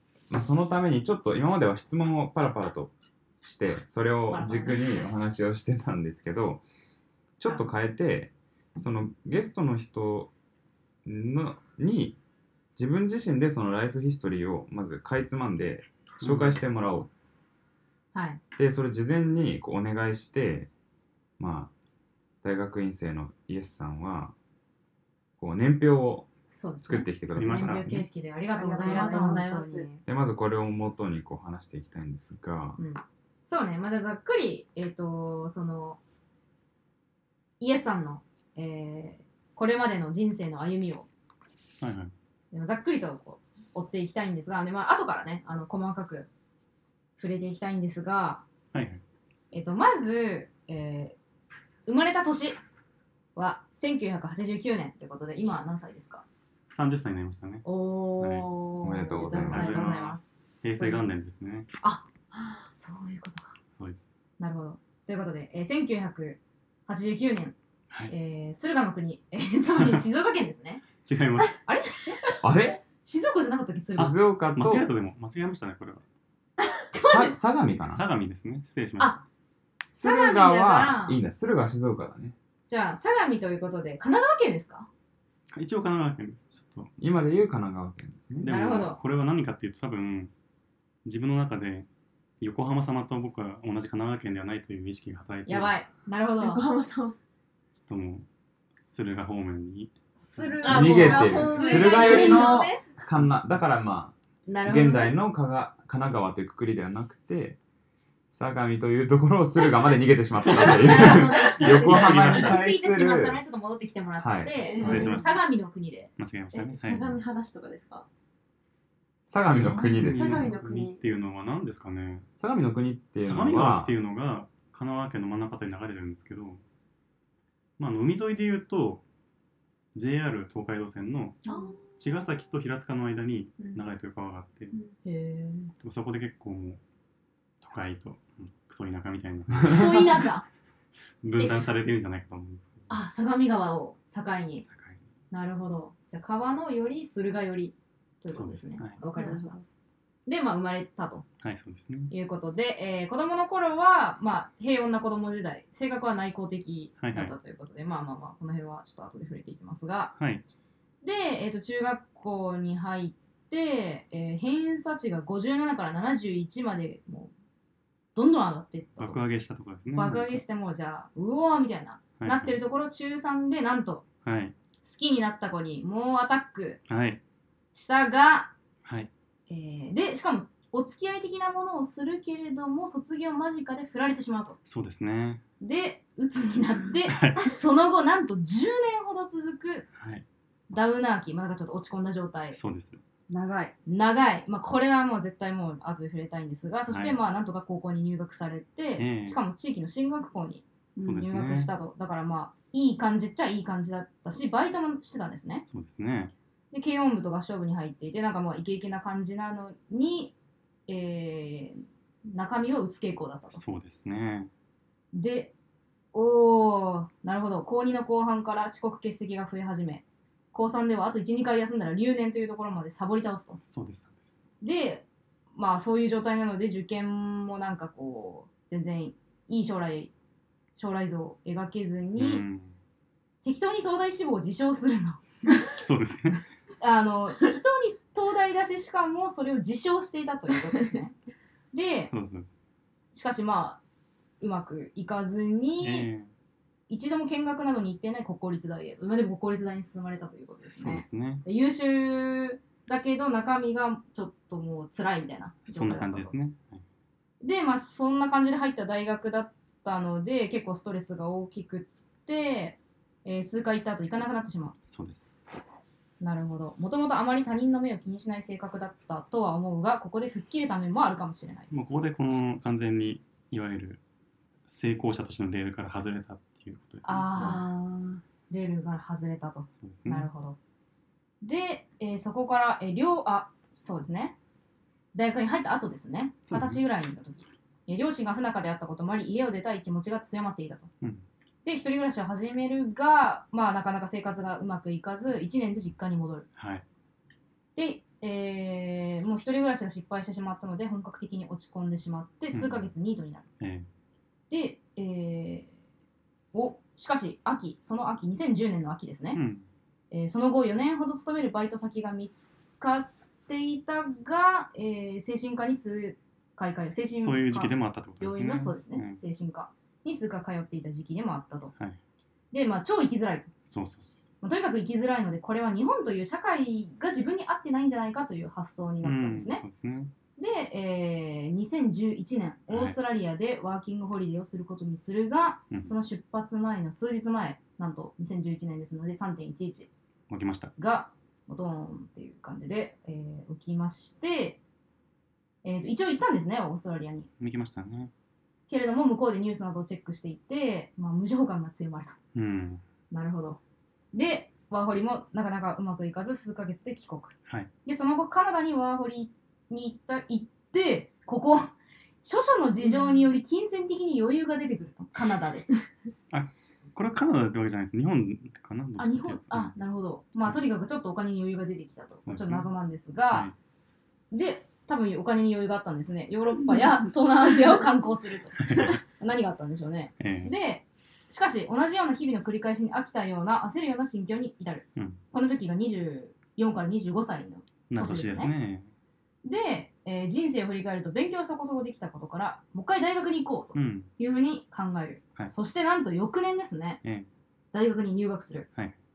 まあ、そのためにちょっと今までは質問をパラパラとしてそれを軸にお話をしてたんですけどちょっと変えてそのゲストの人のに自分自身でそのライフヒストリーをまずかいつまんで紹介してもらおうはい。でそれ事前にこうお願いしてまあ大学院生のイエスさんはこう年表をそうです、ね。作ってきてくださいきままししたた年ね表形式でありがとうございます。ありがとうござい本ます当にでまずこれを元にこう話していきたいんですが、うん、そうね、まだざっくり、えっ、と、その、イエスさんの、えーこれまでの人生の歩みを、はいはい。ざっくりとこう追っていきたいんですが、でまあ後からね、あの細かく触れていきたいんですが、はいはい。えっ、と、まず、えー生まれた年は1989年ということで、今は何歳ですか30歳になりましたね。おお、はいおめでとうございますおめでとうございます。平成元年ですね。そういうことか。そうです。なるほど。ということで、えー、1989年、はい。えー、駿河の国、えー、つまり静岡県です ね。違います。あれ静岡じゃなかったっけ、駿河。静岡間と違えたでも、間違えましたね、これは。さ相模かな相模ですね。失礼しました。駿相模だ河からはいいんだ駿河は静岡だねじゃあ、相模ということで、神奈川県ですか一応神奈川県です。ちょっと。今でいう神奈川県ですねでなるほども、これは何かっていうと、多分、自分の中で、横浜様と僕は同じ神奈川県ではないという意識が働いて、やばい。なるほど。横浜さちょん。っともう、駿河方面に。駿あ逃げてるもう駿河寄りのね神奈だからまなあるほどね現代のかが神奈川というくくりではなくて相模というところを駿河まで逃げてしまったといな うるほど横浜行きに過対ぎすてしまったのるで、ちょっと戻ってきてもらって、はい失礼しました相模の国で。間違えましたねえ、。はい相模原市とかですか相模の国です相模ねの国っていうのは何ですかね相模の国っていう相模の川っはていうのが神奈川県の真ん中あたりに流れてるんですけど、まあ、あの海沿いで言うと JR 東海道線のあ茅ヶ崎と平塚の間に流れてる川があっ て、へえ。そこで結構もう都会と、うんクソ田舎みたい なクソ田舎。分断されてるんじゃないかと思うんですけどあ、相模川を境に。境なるほど。じゃあ、川のより、駿河より。ということですねそうです。わ、かりました。で、まあ、生まれたと。にはいそうですねいうことで、えー子供の頃は、まあ、平穏な子供時代性格は内向的だったということで、まあまあまあこの辺はちょっと後で触れていきますがはいで、えー、と中学校に入って、えー偏差値が57から71までもうどんどん上がっていったと爆上げしたところですね爆上げしてもうじゃあうおーみたいな、はいなってるところ中3でなんとはい好きになった子に猛アタックはいしたがはいえーでしかもお付き合い的なものをするけれども卒業間近で振られてしまうとそうですねで鬱になって はいその後なんと10年ほど続くはいダウナー期まあなんかちょっと落ち込んだ状態そうです長い。長い、まあ、これはもう絶対もう後で触れたいんですがそしはていまあなんとか高校に入学されて、ええしかも地域の進学校にそうです入ね学したと、だからまあいい感じっちゃいい感じだったしバイトもしてたんですねそうですねで軽音部と合唱部に入っていてなんかもうイケイケな感じなのに、えー中身は鬱傾向だったとそうですねでおーなるほど高2の後半から遅刻欠席が増え始め高3ではあと12回休んだら留年というところまでサボり倒すとそうですそうですでまあそういう状態なので受験もなんかこう全然いい将来将来像を描けずに、うん適当に東大志望を自称するのそうですねあの適当に東大だししかもそれを自称していたということです ねでそうですそうですしかしまあうまくいかずに、ええ一度も見学などに行っていない国公立大へ、まあ、でも国公立大に進まれたということですそうでね。すね。で優秀だけど中身がちょっともう辛いみたいなそんな感じですね。ね。はいで、まあ、そんな感じで入った大学だったので結構ストレスが大きくって、えー数回行った後行かなくなってしまそうです。う。なるほど。もともとあまり他人の目を気にしない性格だったとは思うがここで吹っ切れた面もあるかもしれない。もうここでこの完全にいわゆる成功者としてのレールから外れたっていうことですね。あーレールが外れたと。そうですねなるほど。で、えーそこから、えー両あそうですね大学に入った後ですねそう二十ですね歳ぐらいの時、えー両親が不仲であったこともあり家を出たい気持ちが強まっていたと。うんで一人暮らしを始めるが、まあ、なかなか生活がうまくいかず1年で実家に戻る。はい。で、えーもう一人暮らしが失敗してしまったので本格的に落ち込んでしまってうん数ヶ月ニートになる。ええで、えーおしかし秋その秋2010年の秋ですね、うん。えーその後4年ほど勤めるバイト先が見つかっていたが、えー精神科に数回通う精神科そういう時期でもあったってことですね。病院のそうですね、ん精神科に数回通っていた時期でもあったと、はいでまあ超生きづらいと、そうそうそまあとにかく生きづらいのでこれは日本という社会が自分に合ってないんじゃないかという発想にう。なったんですね、そうですね。で、えー2011年はいオーストラリアでワーキングホリデーをすることにするが、うんその出発前の数日前なんと2011年ですので3.11起きました。がもうドーンっていう感じで、えー起きまして、えーと一応行ったんですねオーストラリアに起きましたね。けれども向こうでニュースなどをチェックしていて、まあ、無情感が強まるとうん。なるほどでワーホリもなかなかうまくいかず数ヶ月で帰国、はいでその後カナダにワーホリに行った行ってここ諸々の事情により金銭的に余裕が出てくるとカナダ でこれはカナダってわけじゃないです。日本かな。あ日本あなるほどまあとにかくちょっとお金に余裕が出てきたとちそょうっですとね謎なんですが、はで多分お金に余裕があったんですねヨーロッパや東南アジアを観光すると 何があったんでしょうねい。ええでしかし同じような日々の繰り返しに飽きたような焦るような心境に至る、うんこの時が24から25歳のな年ですね。で、えー人生を振り返ると勉強はそこそこできたことからもう一回大学に行こうとうん。いうふうに考える、はいそしてなんと翌年ですね、ええ大学に入学する、はい